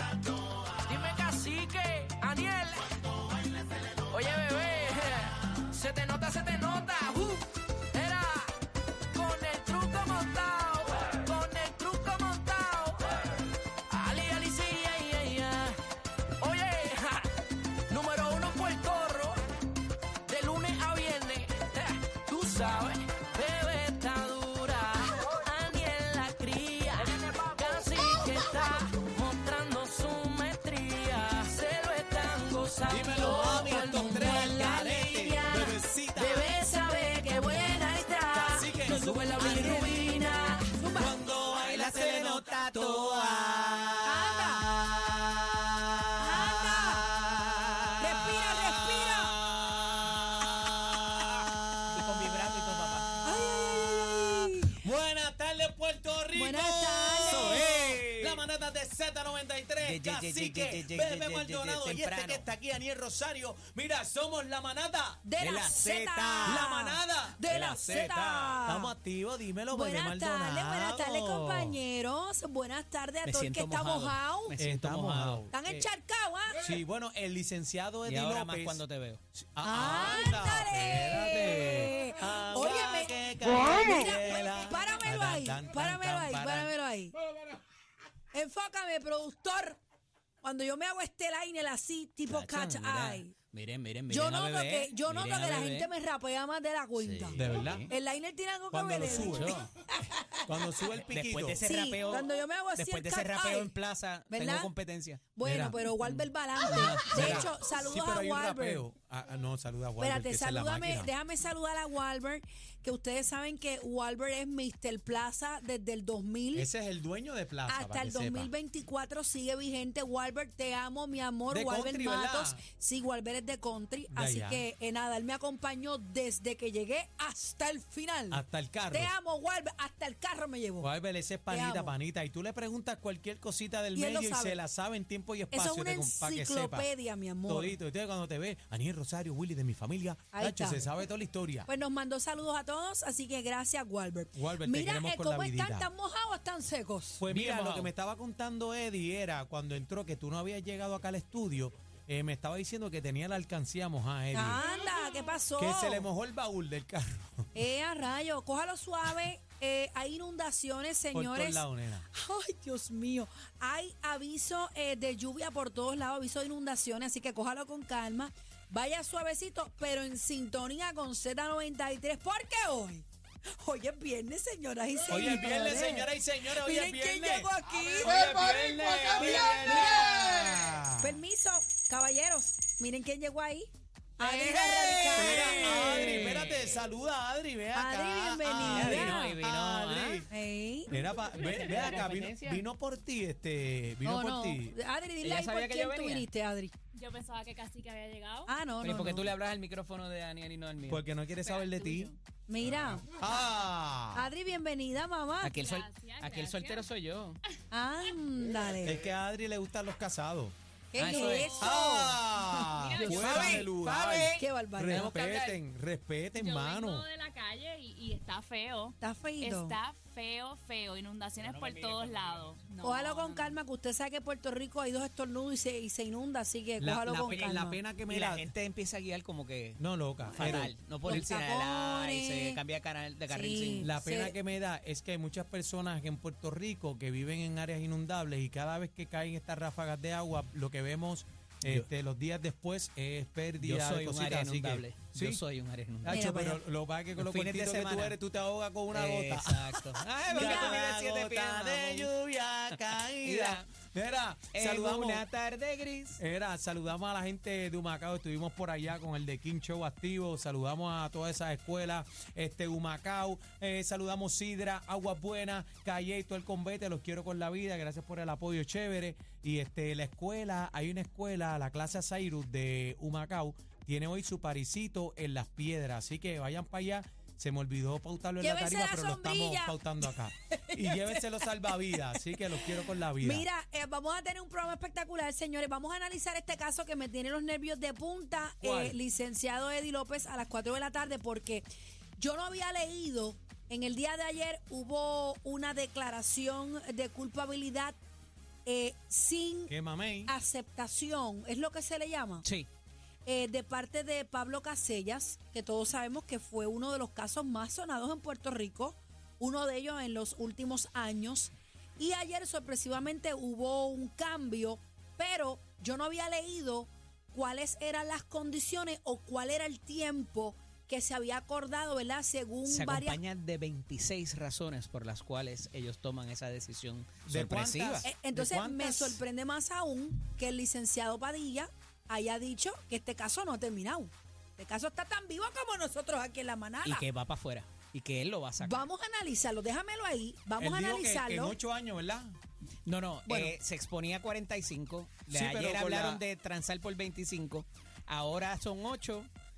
Uh, eh, sabes, bebé está dura. Aniel la cría, casi que está mostrando su maestría. Se lo están gozando. Dímelo, mami, todo el estos mundo tres en al la garete. línea. Bebecita. Bebé sabe que buena está. Así que No sube la Aniel. bilirrubina. Zumba. Cuando baila se le nota toa. Anda. Respira, respira. Y con vibrato y todo, papá. Buenas tardes, Puerto Rico. Buenas tardes. Eso es. Ey. La manada de Z93, Ye, ye, ye, ye, Cacique, ye, ye, ye, Bebe ye, Maldonado ye, y este temprano. que está aquí, Aniel Rosario. Mira, somos la manada. De, De la, la Z. Zeta. La manada. De la Z. Estamos activos, dímelo, Bebé Buenas tardes, Maldonado. buenas tardes, compañeros. Buenas tardes a Me todo el que siento está mojado. mojado. Me siento Estamos mojado. out. Están Eh, encharcados, ¿ah? Sí, bueno, el licenciado Eddie Y ahora López. más cuando te veo. Ah, ¡Ándale! Ah, Óyeme. que Mira, candela. pues, páramelo ahí, Tan, tan, páramelo tan, ahí, paran. páramelo ahí. Enfócame, productor. Cuando yo me hago este liner así, tipo catch Chacho, mira, eye. Miren, miren, miren. Yo a noto bebé, que, yo miren noto a que la bebé. gente me rapea más de la cuenta. Sí. ¿De verdad? El liner tiene algo que Cuando ver. lo ¿eh? sube. Cuando sube el piquito. Después de ese Sí, rapeo. cuando yo me hago así Después el de ese cat rapeo eye. en plaza, ¿Verdad? tengo competencia. Bueno, Mira. Mm. pero Walbert Balante. De hecho, saludos sí, pero a hay un Walbert. rapeo. Ah, ah, no, saluda a Walbert. Espérate, que esa es la salúdame, máquina. déjame saludar a Walbert, que ustedes saben que Walbert es Mr. Plaza desde el 2000 Ese es el dueño de Plaza. hasta para el que sepa. 2024, sigue vigente. Walbert, te amo, mi amor. De Walbert country, ¿verdad? Matos. Sí, Walbert es de country. De así allá. que eh, nada, él me acompañó desde que llegué hasta el final. Hasta el carro. te amo, Walbert. Hasta el carro me llevó. Walbert, ese es Te panita, amo. panita. Y tú le preguntas cualquier cosita del Y él lo medio y sabe. se la sabe en tiempo y espacio. Eso es una te- pa' que sepa. enciclopedia, mi amor. Todito. Entonces, cuando te ve, Aniel Rosario, Willy de mi familia, Ahí Nacho, está. se sabe toda la historia. Pues nos mandó saludos a todos, así que gracias, Walbert. Walbert, te Mira, queremos eh, con la ¿cómo están? vidita. ¿Están mojados o están secos? Pues Bien mira, lo mojado. que me estaba contando Eddie era cuando entró que tú no habías llegado acá al estudio, eh, me estaba diciendo que tenía la alcancía mojada, Eddie. Anda, ¿qué pasó? Que se le mojó el baúl del carro. Eh, a rayo, cójalo suave. Eh, hay inundaciones, Por todos señores. lados, nena. Ay, Dios mío. Hay aviso eh, de lluvia por todos lados, aviso de inundaciones, así que cójalo con calma. Vaya suavecito, pero en sintonía con Z93, porque hoy, hoy es viernes, señoras y señores. Hoy es viernes, señoras y señores, hoy es Miren quién viernes. llegó aquí. Hoy es viernes, hoy es viernes. Permiso, caballeros, miren quién llegó ahí. Adri ¡Ey! Mira, Radical. Adri, espérate, saluda a Adri, ve acá. Adri, bienvenida. Adri, ah. Vino y vino, Adri. Ey. Era pa- ve, ve acá, vino, competencia. vino por ti, este, vino No, por no. ti. Adri, dile Ella ahí por sabía que quién yo tú venía. viniste, Adri. Yo pensaba que casi que había llegado. Ah, no, Oye, no. porque no. tú le hablas al micrófono de Daniel y no al mío. Porque no quiere saber de ti. Mira, Ah, Adri, bienvenida, mamá. Aquí Ah, el, sol- Gracias, aquí el gracias. soltero soy yo. es Ándale. que a Adri le gustan los casados. ¿Qué Ah, es eso es. eso? Ah, Mira, fuera Fabi, de lugar. Fabi. Qué barbaridad. Tenemos que hablar. Respeten, respeten, Yo mano. vengo de la calle y, y está feo. Está feito. Está feo, feo. Inundaciones por todos lados. No, Cójalo no, con no. calma, que usted sabe que en Puerto Rico hay dos estornudos y se, y se inunda, así que La, cójalo la con pe- calma. la pena que me Y la da- gente este empieza a guiar como que. No, loca. fatal. pero No por Los irse de la- y tapones. se cambia de canal de carril Sí. sin. La Se- pena que me da es que hay muchas personas en Puerto Rico que viven en áreas inundables y cada vez que caen estas ráfagas de agua, lo que vemos este, los días después es pérdida Yo soy de un cositas. área así que- inundable. ¿Sí? Yo soy un área inundable. Tacho, Mira para pero lo que pasa es que con Los los fines de cortitos que tú semana. eres, tú te ahogas con una gota. Exacto. Ay, porque Mira. tú mides Cada siete pies, gota de mamón. lluvia caída. Mira, Saludamos. saludamos. Eh, una tarde gris. Era, saludamos a la gente de Humacao, estuvimos por allá con el de King Show activo, saludamos a todas esas escuelas, este Humacao, eh, saludamos Sidra, Aguas Buenas, Calle y todo el convete, los quiero con la vida, gracias por el apoyo chévere. Y este la escuela, hay una escuela, la clase Cyrus de Humacao, tiene hoy su parisito en las piedras, así que vayan para allá. Se me olvidó pautarlo en la Llévense la tarima, pero lo estamos sombrilla. pautando acá. Y llévense los salvavidas, así que los quiero con la vida. Mira, eh, vamos a tener un programa espectacular, señores. Vamos a analizar este caso que me tiene los nervios de punta, ¿Cuál? eh, licenciado Eddie López, a las 4 de la tarde, porque yo no había leído, en el día de ayer hubo una declaración de culpabilidad eh, sin que mamey. aceptación, es lo que se le llama, Sí. eh, de parte de Pablo Casellas, que todos sabemos que fue uno de los casos más sonados en Puerto Rico, uno de ellos en los últimos años. Y ayer sorpresivamente hubo un cambio, pero yo no había leído cuáles eran las condiciones o cuál era el tiempo que se había acordado, ¿verdad? Según Se varias... acompaña de 26 razones por las cuales ellos toman esa decisión ¿De sorpresiva. cuántas? Eh, Entonces ¿De me cuántas? sorprende más aún que el licenciado Padilla haya dicho que este caso no ha terminado. Este caso está tan vivo como nosotros aquí en la manada. Y que va para afuera. Y que él lo va a sacar. Vamos a analizarlo, déjamelo ahí, vamos Él a dijo que- que en analizarlo. ocho años, ¿verdad? No, no, Bueno. eh, se exponía a 45. De Sí, pero ayer con hablaron la- de transar por 25. Ahora son 8.